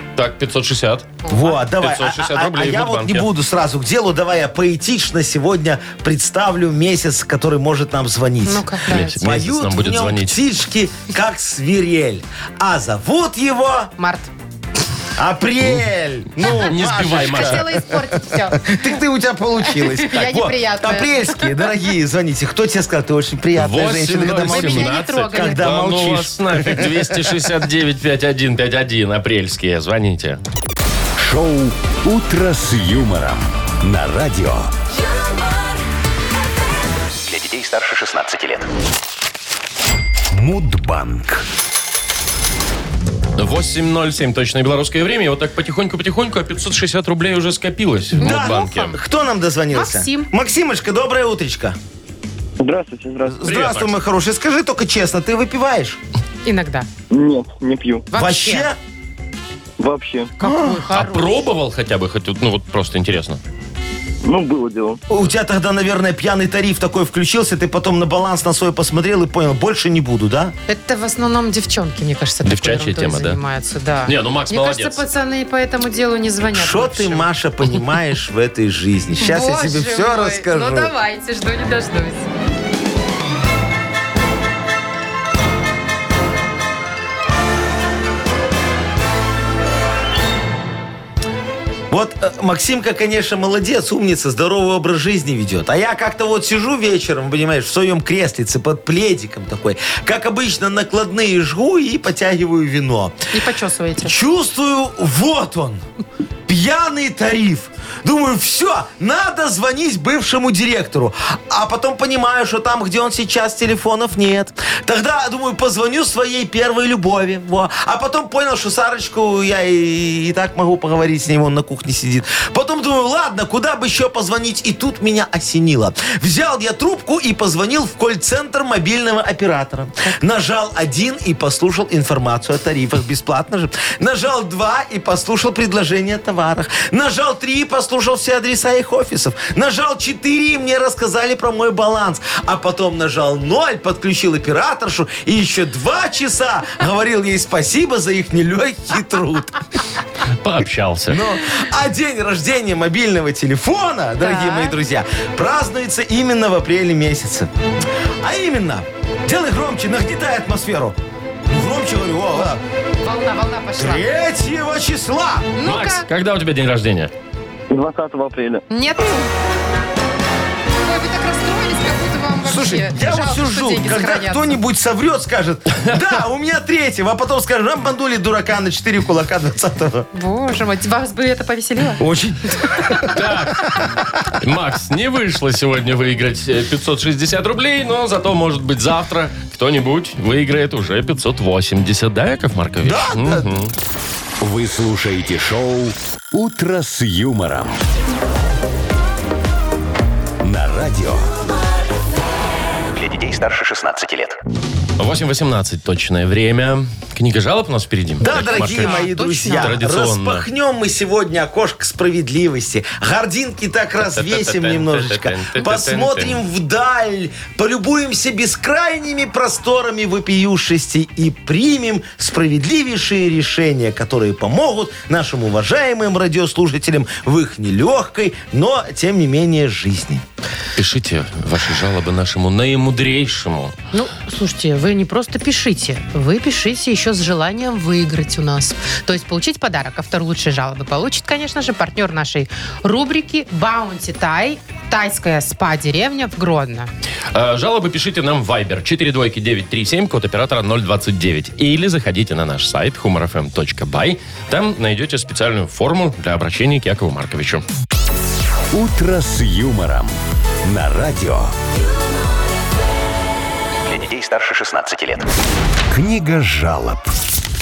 Так, 560. Вот, давай. А- 560 а- а- рублей а я в вот не банке. буду сразу к делу, давай я поэтично сегодня представлю месяц, который может нам звонить. Ну-ка, Месяц. давайте. Поют нам будет в нем звонить. птички, как свирель. А зовут его Март. Апрель. Ну, Не сбивай, Маша. Хотела испортить все. Так ты у тебя получилось. Я Вот, неприятная. Апрельские, дорогие, звоните. Кто тебе сказал, ты очень приятная женщина, когда Вы молчишь? меня не трогали. Когда да ну молчишь. вас нафиг. 269-5151. Апрельские. Звоните. Шоу Утро с юмором на радио. Для детей старше 16 лет. Мудбанк. 8.07 точное белорусское время. И вот так потихоньку-потихоньку, а 560 рублей уже скопилось в Да. Мудбанке. Кто нам дозвонился? Максим. Максимочка, доброе утречко. Здравствуйте, здравствуйте. Здравствуй, Макс. мой хороший. Скажи только честно, ты выпиваешь? Иногда. Нет, не пью. Вообще. Вообще. Какой А хороший. пробовал хотя бы, хоть, ну вот просто интересно. Ну, было дело. У тебя тогда, наверное, пьяный тариф такой включился, ты потом на баланс на свой посмотрел и понял, больше не буду, да? Это в основном девчонки, мне кажется, такой Девчачья ерундой тема, да? занимаются, да. Не, ну, Макс мне молодец. кажется, пацаны по этому делу не звонят. Что вообще. ты, Маша, понимаешь в этой жизни? Сейчас я Боже тебе все мой. расскажу. Ну давайте, жду не дождусь. Вот э, Максимка, конечно, молодец, умница, здоровый образ жизни ведет. А я как-то вот сижу вечером, понимаешь, в своем креслице под пледиком такой. Как обычно, накладные жгу и потягиваю вино. И почесываете. Чувствую, вот он, пьяный тариф. Думаю, все, надо звонить бывшему директору. А потом понимаю, что там, где он сейчас, телефонов нет. Тогда, думаю, позвоню своей первой любови. Во. А потом понял, что Сарочку я и, и так могу поговорить с ним, он на кухне сидит. Потом думаю, ладно, куда бы еще позвонить? И тут меня осенило. Взял я трубку и позвонил в колл-центр мобильного оператора. Нажал один и послушал информацию о тарифах. Бесплатно же. Нажал два и послушал предложение о товарах. Нажал три и послушал все адреса их офисов. Нажал четыре и мне рассказали про мой баланс. А потом нажал ноль, подключил операторшу и еще два часа говорил ей спасибо за их нелегкий труд. Пообщался. Ну, а день рождения мобильного телефона, дорогие Так. мои друзья, празднуется именно в апреле месяце. А именно, делай громче, нагнетай атмосферу. Ну, Громче говорю, о, да. Волна, волна пошла. 3 числа. Макс, Ну-ка. когда у тебя день рождения? 20 апреля. Нет. Ой, вы так расстроились, как будто вам вообще Слушай, я жалко, вот что сижу, деньги когда сохранятся. кто-нибудь соврет, скажет, да, у меня третьего, а потом скажет, обманули дурака на 4 кулака 20-го. Боже мой, вас бы это повеселило? Очень. Макс, не вышло сегодня выиграть э, 560 рублей, но зато, может быть, завтра кто-нибудь выиграет уже 580, да, Яков Маркович? Да, да, да. Вы слушаете шоу «Утро с юмором». На радио. Для детей старше 16 лет. 8.18 точное время. Книга жалоб у нас впереди. Да, Яков дорогие Маркович. мои точно. друзья, Традиционно. распахнем мы сегодня окошко справедливости. Гординки так развесим немножечко. Посмотрим вдаль, полюбуемся бескрайними просторами вопиюшести и примем справедливейшие решения, которые помогут нашим уважаемым радиослушателям в их нелегкой, но, тем не менее, жизни. Пишите ваши жалобы нашему наимудрейшему. Ну, слушайте, вы не просто пишите, вы пишите еще с желанием выиграть у нас. То есть получить подарок. Автор лучшей жалобы получит, конечно же, партнер нашей рубрики «Баунти Тай» тайская спа-деревня в Гродно. Э, Жалобы пишите нам в Viber 42937, код оператора 029. Или заходите на наш сайт humorfm.by. Там найдете специальную форму для обращения к Якову Марковичу. «Утро с юмором». На радио. Для детей старше 16 лет. Книга жалоб.